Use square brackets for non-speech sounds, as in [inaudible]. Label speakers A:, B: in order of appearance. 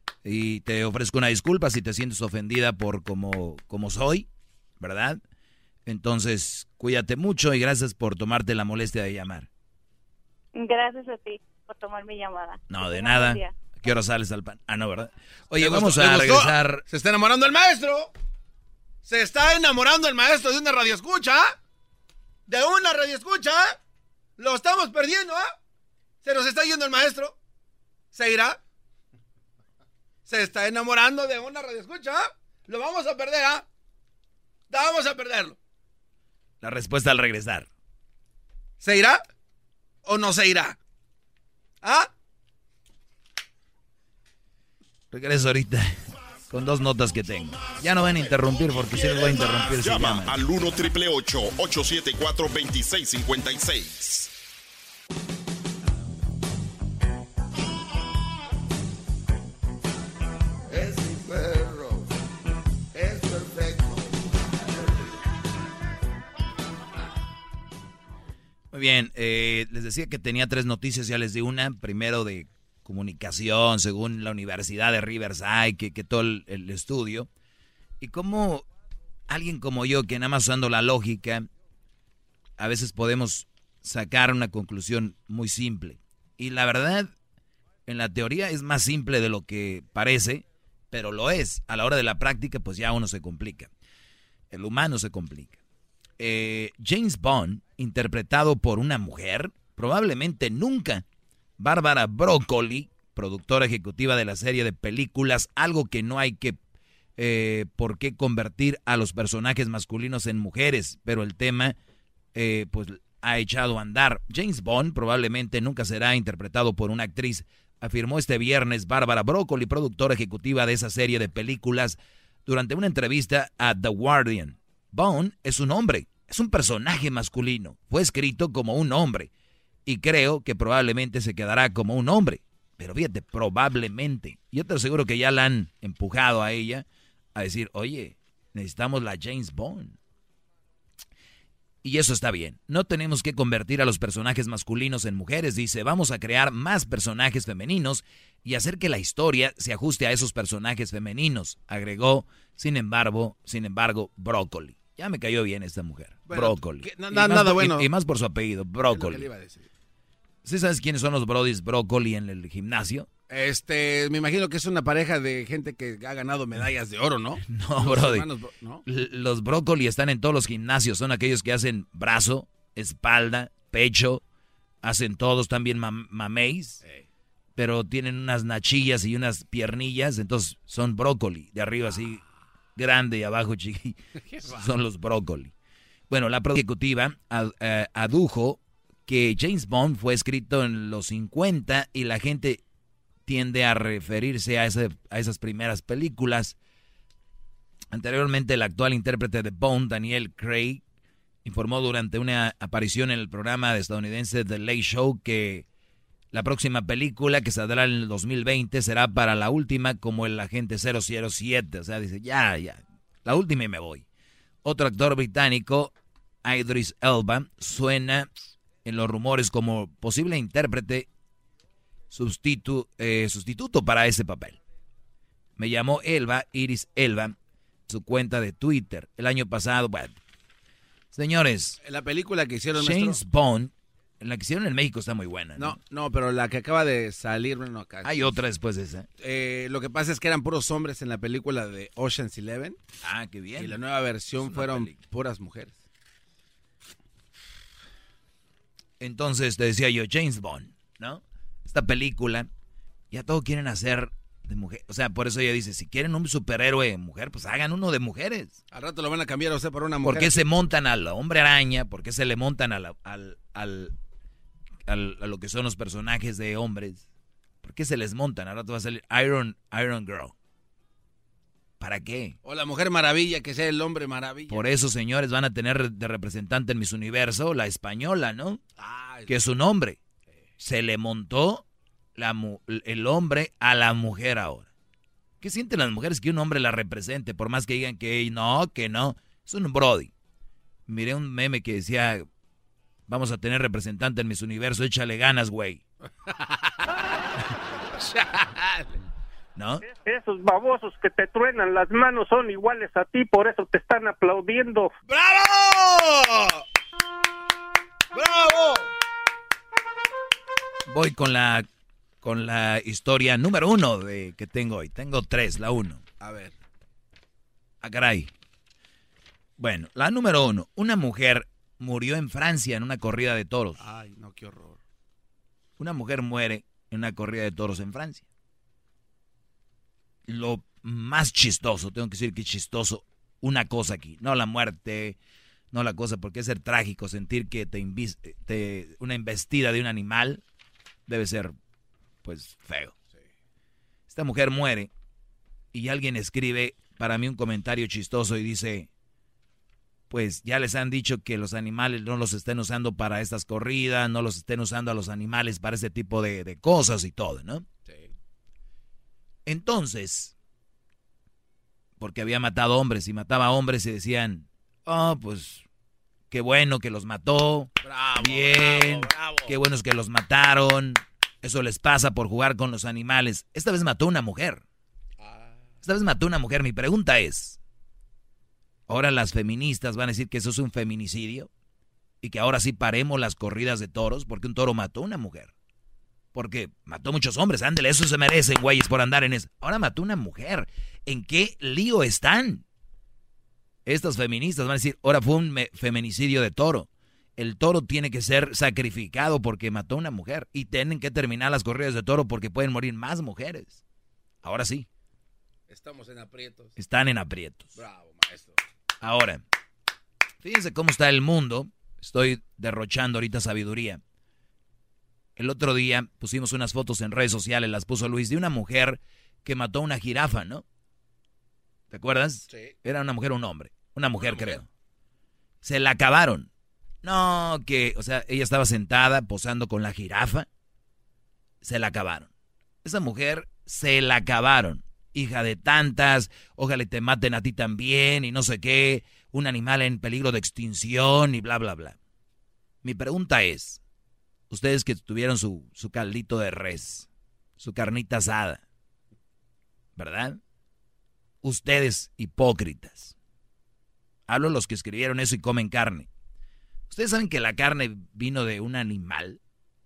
A: Y te ofrezco una disculpa si te sientes ofendida por como, como soy, ¿verdad? Entonces, cuídate mucho y gracias por tomarte la molestia de llamar.
B: Gracias a ti por tomar mi llamada.
A: No, de nada. ¿A qué hora sales al pan? Ah, no, ¿verdad? Oye,
C: ¿Le
A: vamos
C: gustó-
A: a
C: gustó?
A: regresar.
C: Se está enamorando el maestro. Se está enamorando el maestro de una radio escucha. De una radio escucha. Lo estamos perdiendo, ¿ah? Se nos está yendo el maestro. ¿Se irá? Se está enamorando de una radio escucha. Lo vamos a perder, ¿ah? Vamos a perderlo.
A: La respuesta al regresar.
C: ¿Se irá? ¿O no se irá? ¿Ah?
A: Regreso ahorita con dos notas que tengo. Ya no van a interrumpir porque si les voy a interrumpir si
D: Llama
A: llaman.
D: al 1 triple 874 2656.
E: Es mi perro. Es perfecto.
A: Muy bien, eh, les decía que tenía tres noticias, ya les di una. Primero de comunicación, según la Universidad de Riverside, que, todo el, el estudio. Y cómo alguien como yo, que nada más usando la lógica, a veces podemos sacar una conclusión muy simple. Y la verdad, en la teoría es más simple de lo que parece, pero lo es. A la hora de la práctica, pues ya uno se complica. El humano se complica. Eh, James Bond, interpretado por una mujer, probablemente nunca. Bárbara Broccoli, productora ejecutiva de la serie de películas, algo que no hay que eh, por qué convertir a los personajes masculinos en mujeres, pero el tema eh, pues ha echado a andar. James Bond probablemente nunca será interpretado por una actriz, afirmó este viernes Bárbara Broccoli, productora ejecutiva de esa serie de películas, durante una entrevista a The Guardian. Bond es un hombre, es un personaje masculino, fue escrito como un hombre y creo que probablemente se quedará como un hombre. Pero fíjate, probablemente. Yo te aseguro que ya la han empujado a ella a decir, oye, necesitamos la James Bond. Y eso está bien. No tenemos que convertir a los personajes masculinos en mujeres, dice. Vamos a crear más personajes femeninos y hacer que la historia se ajuste a esos personajes femeninos, agregó, sin embargo, sin embargo, Brócoli. Ya me cayó bien esta mujer.
C: Bueno,
A: Brócoli.
C: que- na-
A: Y
C: na-
A: más
C: nada
A: por- y-
C: bueno.
A: Y, más por su apellido, Brócoli. ¿Sí sabes quiénes son los brodis Brócoli en el gimnasio?
C: Este, me imagino que es una pareja de gente que ha ganado medallas de oro, ¿no? [laughs]
A: No,
C: Los
A: brody. Los brócoli están en todos los gimnasios. Son aquellos que hacen brazo, espalda, pecho. Hacen todos también mam mameis. Pero tienen unas nachillas y unas piernillas. Entonces son brócoli. De arriba así grande y abajo chiqui. [laughs] Son los brócoli. Bueno, la ad- eh, adujo que James Bond fue escrito en los 50 y la gente tiende a referirse a, esas primeras películas. Anteriormente, el actual intérprete de Bond, Daniel Craig, informó durante una aparición en el programa estadounidense The Late Show que la próxima película que saldrá en el 2020 será para la última como el agente 007. O sea, dice, ya, ya, la última y me voy. Otro actor británico, Idris Elba, suena en los rumores como posible intérprete sustitu- eh, sustituto para ese papel. Me llamó Elba, Iris Elba, su cuenta de Twitter el año pasado. Bueno, señores,
C: La película que hicieron
A: James
C: maestro-
A: Bond, la que hicieron en México está muy buena. ¿no?
C: No, no, pero la que acaba de salir, bueno, acá.
A: Hay otra después de esa.
C: Eh, lo que pasa es que eran puros hombres en la película de Ocean's Eleven.
A: Ah, qué bien.
C: Y la nueva versión fueron
A: película.
C: puras mujeres.
A: Entonces te decía yo, James Bond, ¿no? Esta película Ya todo quieren hacer de mujer. O sea, por eso ella dice, si quieren un superhéroe de mujer, pues hagan uno de mujeres.
C: Al rato lo van a cambiar a usted por una mujer.
A: ¿Por qué se montan al hombre araña? ¿Por qué se le montan a, la- al, al, al- a lo que son los personajes de hombres? ¿Por qué se les montan? Ahora te va a salir Iron, Iron Girl. ¿Para qué?
C: O la mujer maravilla, que sea el hombre maravilla.
A: Por eso, señores, van a tener de representante en Miss Universo la española, ¿no?
C: Ay,
A: Que es su nombre. Se le montó la mu- el hombre a la mujer ahora. ¿Qué sienten las mujeres que un hombre la represente? Por más que digan que no, que no. Es un Brody. Miré un meme que decía, vamos a tener representante en Miss Universo, échale ganas, güey. [laughs] ¿No?
F: Esos babosos que te truenan las manos son iguales a ti, por eso te están aplaudiendo.
C: ¡Bravo! ¡Bravo!
A: Voy con la con la historia número uno de que tengo hoy. Tengo tres, la uno.
C: A ver.
A: Ah, caray. Bueno, la número uno. Una mujer murió en Francia en una corrida de toros.
C: Ay, no, qué horror.
A: Una mujer muere en una corrida de toros en Francia. Lo más chistoso, tengo que decir que chistoso, una cosa aquí. No la muerte, no la cosa, porque es ser trágico sentir que te, una embestida de un animal debe ser, pues, feo. Esta mujer muere y alguien escribe para mí un comentario chistoso y dice, pues ya les han dicho que los animales no los estén usando para estas corridas, no los estén usando a los animales para ese tipo de, de cosas y todo, ¿no? Entonces, porque había matado hombres y mataba hombres y decían, oh, pues qué bueno que los mató,
C: Bravo,
A: bien,
C: bravo, bravo.
A: qué buenos que los mataron, eso les pasa por jugar con los animales. Esta vez mató una mujer. Esta vez mató una mujer. Mi pregunta es, ahora las feministas van a decir que eso es un feminicidio y que ahora sí paremos las corridas de toros porque un toro mató a una mujer. Porque mató muchos hombres, ándale, eso se merecen, güeyes, por andar en eso. Ahora mató una mujer. ¿En qué lío están? Estas feministas van a decir, ahora fue un feminicidio de toro. El toro tiene que ser sacrificado porque mató a una mujer. Y tienen que terminar las corridas de toro porque pueden morir más mujeres. Ahora sí,
C: Estamos en aprietos.
A: están en aprietos.
C: Bravo, maestro.
A: Ahora, fíjense cómo está el mundo. Estoy derrochando ahorita sabiduría. El otro día pusimos unas fotos en redes sociales, las puso Luis, de una mujer que mató a una jirafa, ¿no? ¿Te acuerdas?
C: Sí.
A: Era una mujer o un hombre. Una mujer, creo. Se la acabaron. No, que, o sea, ella estaba sentada posando con la jirafa. Se la acabaron. Esa mujer se la acabaron. Hija de tantas, ojalá te maten a ti también y no sé qué. Un animal en peligro de extinción y bla, bla, bla. Mi pregunta es, ustedes que tuvieron su, su caldito de res, su carnita asada, ¿verdad? Ustedes hipócritas. Hablo los que escribieron eso y comen carne. Ustedes saben que la carne vino de un animal.